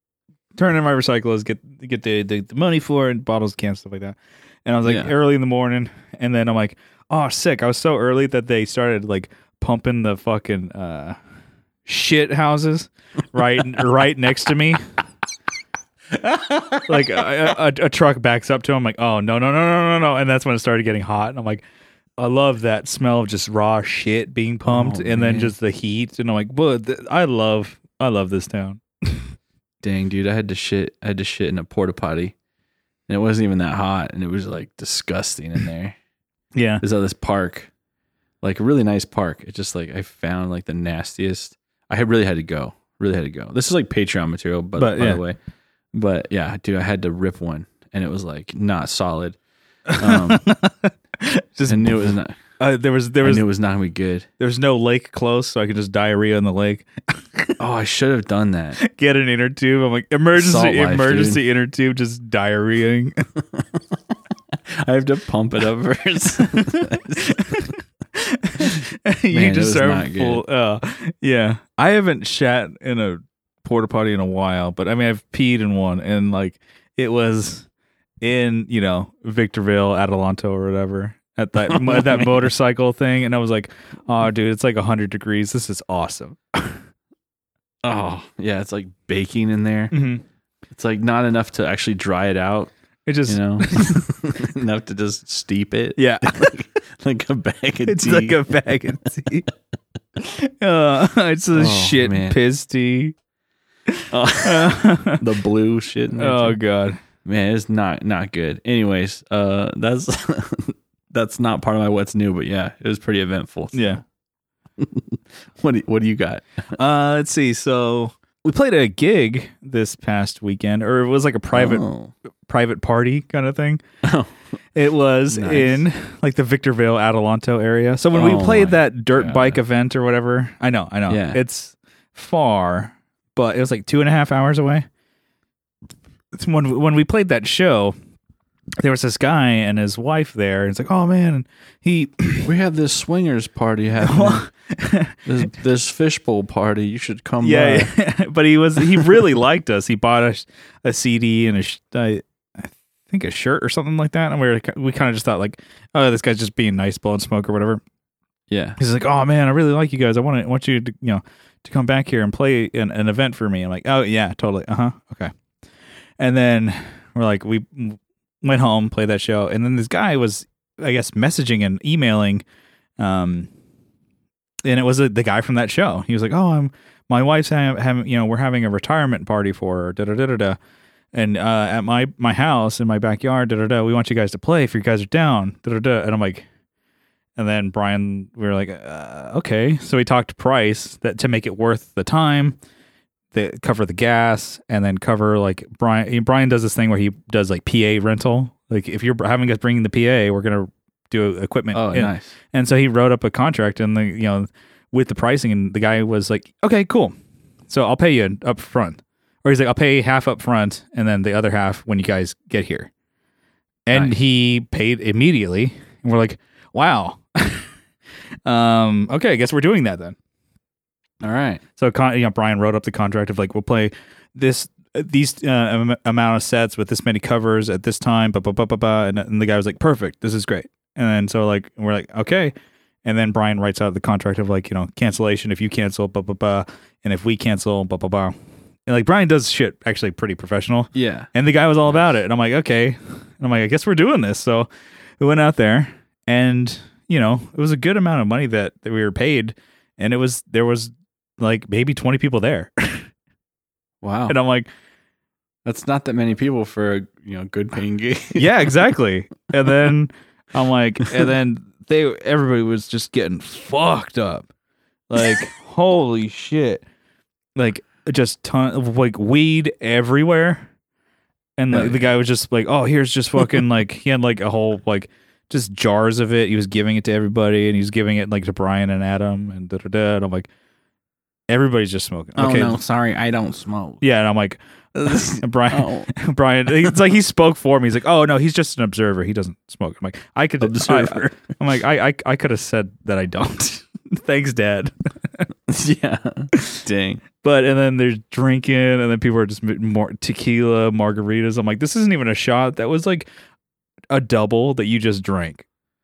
turn in my recyclables, get get the the, the money for it, and bottles, cans, stuff like that. And I was like Yeah. early in the morning, and then I'm like, oh, sick. I was so early that they started like pumping the fucking uh, shit houses right right next to me. like a, a, a truck backs up to him, like, oh no no no no no no, and that's when it started getting hot, and I'm like. I love that smell of just raw shit being pumped, Oh, and then man. just the heat. And I'm like, "But th- I love, I love this town." Dang, dude, I had to shit. I had to shit in a porta potty, and it wasn't even that hot, and it was like disgusting in there. Yeah, is at this park, like a really nice park. It's just like I found like the nastiest. I had really had to go. Really had to go. This is like Patreon material, but, But, by yeah. the way. But yeah, dude, I had to rip one, and it was like not solid. Um, just I knew it was not. uh, there was there I was knew it was not gonna be good. there was no lake close, so I could just diarrhea in the lake. Oh, I should have done that. Get an inner tube. I'm like emergency Salt life, emergency inner tube, just diarrheaing. I have to pump it up first. you Man, it just was are not full. Uh, yeah, I haven't shat in a porta potty in a while, but I mean I've peed in one, and like it was in you know Victorville, Adelanto, or whatever. At that Oh, at that man. motorcycle thing, and I was like, "Oh, dude, it's like hundred degrees. This is awesome." oh, yeah, it's like baking in there. Mm-hmm. It's like not enough to actually dry it out. It just, You know, enough to just steep it yeah, like a bag of it's tea. like a bag of tea. uh, it's a Oh, shit man. piss tea. Oh. oh the blue shit. In there too. god, man, it's not not good. Anyways, uh, that's that's not part of my what's new, but yeah, it was pretty eventful. yeah. What do, what do you got? Uh, let's see. So we played a gig this past weekend, or it was like a private Oh. private party kind of thing. Oh. It was Nice. in like the Victorville Adelanto area. So when Oh we played my that dirt God. bike event or whatever, I know, I know, Yeah. it's far, but it was like two and a half hours away. It's when when we played that show, there was this guy and his wife there, and it's like, oh man, and he We have this swingers party happening. this, this fishbowl party. You should come by. yeah, yeah. but he was he really liked us. He bought us a CD and a sh- I, I think a shirt or something like that, and we were we kind of just thought like, oh, this guy's just being nice, blowing smoke or whatever. Yeah. He's like, oh man, I really like you guys. I want to want you to you know to come back here and play an, an event for me. I'm like, oh yeah, totally. Uh huh. Okay. And then we're like, we went home, played that show, and then this guy was, I guess, messaging and emailing, um, and it was uh, the guy from that show. He was like, oh, I'm my wife's ha- having you know we're having a retirement party for her. Da da da da da. And uh, at my my house in my backyard, da da da. We want you guys to play if you guys are down. Da da da. And I'm like. And then Brian, we were like, uh, okay. So we talked price that to make it worth the time, the cover the gas, and then cover like Brian. Brian does this thing where he does like PA rental. Like if you're having us bringing the PA, we're gonna do equipment. Oh, and, nice. and so he wrote up a contract and the you know with the pricing and the guy was like, "Okay, cool. So I'll pay you up front." Or he's like, "I'll pay half up front and then the other half when you guys get here." And Nice. he paid immediately. And we're like, "Wow." um, okay, I guess we're doing that then. All right. So con- you know, Brian wrote up the contract of like we'll play this these uh, am- amount of sets with this many covers at this time, blah blah blah blah blah. And, and the guy was like, "Perfect, this is great." And then so like we're like, "Okay." And then Brian writes out the contract of like you know cancellation if you cancel, blah blah blah, and if we cancel, blah blah blah. And like Brian does shit actually pretty professional. Yeah. And the guy was all about it. And I'm like, okay. And I'm like, I guess we're doing this. So we went out there and, you know, it was a good amount of money that, that we were paid. And it was, there was like maybe 20 people there. Wow. and I'm like, That's not that many people for a you know good paying gig. yeah, exactly. and then I'm like, and then they, everybody was just getting fucked up. Like, holy shit. Like, just ton of like weed everywhere. And like, the guy was just like, oh, here's just fucking like, he had like a whole like, just jars of it. He was giving it to everybody and he was giving it like to Brian and Adam and da da da. And I'm like, everybody's just smoking. Oh no, sorry, I don't smoke. Yeah. And I'm like, oh, Brian, Brian, it's like he spoke for me. He's like, "Oh no, he's just an observer. He doesn't smoke." I'm like, "I could Observer. I, am like, "I I, I could have said that I don't." Thanks, Dad. yeah. Dang. But and then they're drinking, and then people are just m- more tequila, margaritas. I'm like, this isn't even a shot. That was like a double that you just drank.